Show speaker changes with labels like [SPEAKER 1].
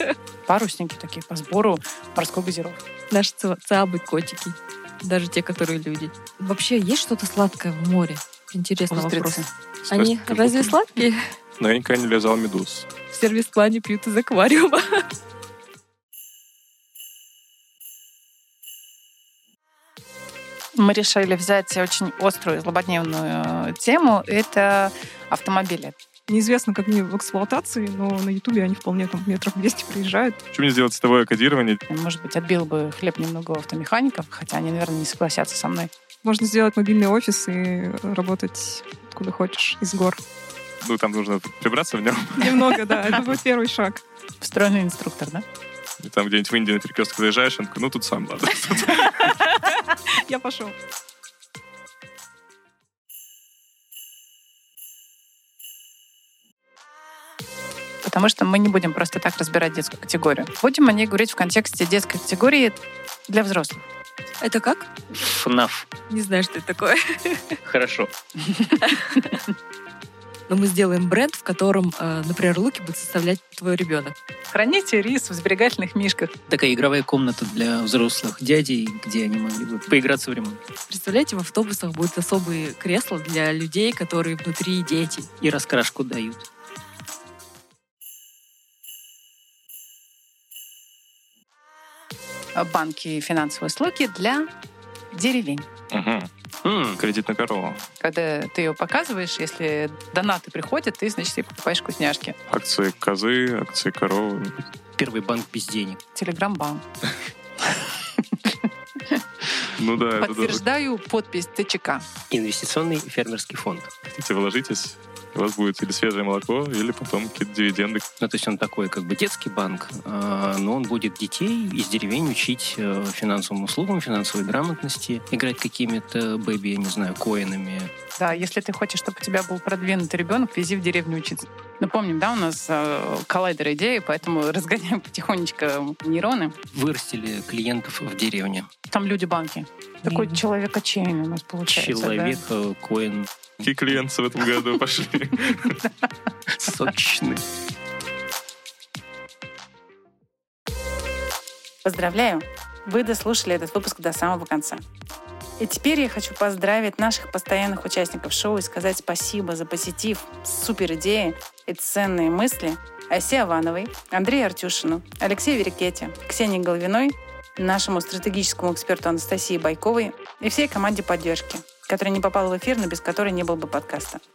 [SPEAKER 1] Парусники такие по сбору морской газировки.
[SPEAKER 2] Наши ца- цабы, котики. Даже те, которые люди. Вообще, есть что-то сладкое в море? Интересный вопрос.
[SPEAKER 1] Устрицы.
[SPEAKER 2] Они
[SPEAKER 3] Как будто-
[SPEAKER 2] разве сладкие?
[SPEAKER 3] Но я никогда не лизал медуз.
[SPEAKER 2] В сервис-плане пьют из аквариума.
[SPEAKER 4] Мы решили взять очень острую, злободневную э, тему. Это автомобили.
[SPEAKER 5] Неизвестно, как они в эксплуатации, но на Ютубе они вполне там метров 200 приезжают.
[SPEAKER 3] Что мне сделать с тобой кодирование?
[SPEAKER 4] Может быть, отбил бы хлеб немного у автомехаников, хотя они, наверное, не согласятся со мной.
[SPEAKER 5] Можно сделать мобильный офис и работать откуда хочешь, из гор.
[SPEAKER 3] Ну, там нужно прибраться в нем.
[SPEAKER 5] Немного, да, это будет первый шаг.
[SPEAKER 4] Встроенный инструктор, да?
[SPEAKER 3] И там где-нибудь в Индии на перекресток заезжаешь, он такой, ну, тут сам надо.
[SPEAKER 5] Я пошел.
[SPEAKER 4] Потому что мы не будем просто так разбирать детскую категорию. Будем о ней говорить в контексте детской категории для взрослых.
[SPEAKER 2] Это как?
[SPEAKER 6] ФНАФ.
[SPEAKER 2] Не знаю, что это такое.
[SPEAKER 6] Хорошо.
[SPEAKER 2] Но мы сделаем бренд, в котором, э, например, луки будет составлять твой ребенок.
[SPEAKER 4] Храните рис в сберегательных мишках.
[SPEAKER 6] Такая игровая комната для взрослых дядей, где они могли бы поиграться в ремонт.
[SPEAKER 2] Представляете, в автобусах будут особые кресла для людей, которые внутри дети.
[SPEAKER 6] И раскрашку дают.
[SPEAKER 4] э, Банки и финансовые услуги для деревень.
[SPEAKER 3] Мгм.
[SPEAKER 6] М,
[SPEAKER 3] Кредит на корову.
[SPEAKER 4] Когда ты ее показываешь, если донаты приходят, ты, значит, ей покупаешь вкусняшки.
[SPEAKER 3] Акции козы, акции коровы.
[SPEAKER 6] Первый банк без денег.
[SPEAKER 4] Телеграм-банк.
[SPEAKER 3] Ну да, это даже...
[SPEAKER 4] Подтверждаю подпись ТЧК.
[SPEAKER 6] Инвестиционный и фермерский фонд.
[SPEAKER 3] Хотите, вложитесь, у вас будет или свежее молоко, или потом какие-то дивиденды.
[SPEAKER 6] Ну, то есть он такой как бы детский банк, а, но он будет детей из деревень учить э, финансовым услугам, финансовой грамотности, играть какими-то бэби, я не знаю, коинами.
[SPEAKER 4] Да, если ты хочешь, чтобы у тебя был продвинутый ребенок, вези в деревню учиться. Напомним, да, у нас э, коллайдер идеи, поэтому разгоняем потихонечку нейроны.
[SPEAKER 6] Вырастили клиентов в деревне.
[SPEAKER 4] Там люди-банки. Такой
[SPEAKER 2] Мгм.
[SPEAKER 4] человека у нас получается. да.
[SPEAKER 6] Человек, э, коин,
[SPEAKER 3] Какие клиенты в этом году пошли?
[SPEAKER 6] сочный.
[SPEAKER 1] Поздравляю! Вы дослушали этот выпуск до самого конца. И теперь я хочу поздравить наших постоянных участников шоу и сказать спасибо за позитив, супер идеи и ценные мысли Асе Авановой, Андрею Артюшину, Алексею Верикете, Ксении Головиной, нашему стратегическому эксперту Анастасии Байковой и всей команде поддержки, которая не попала в эфир, но без которой не было бы подкаста.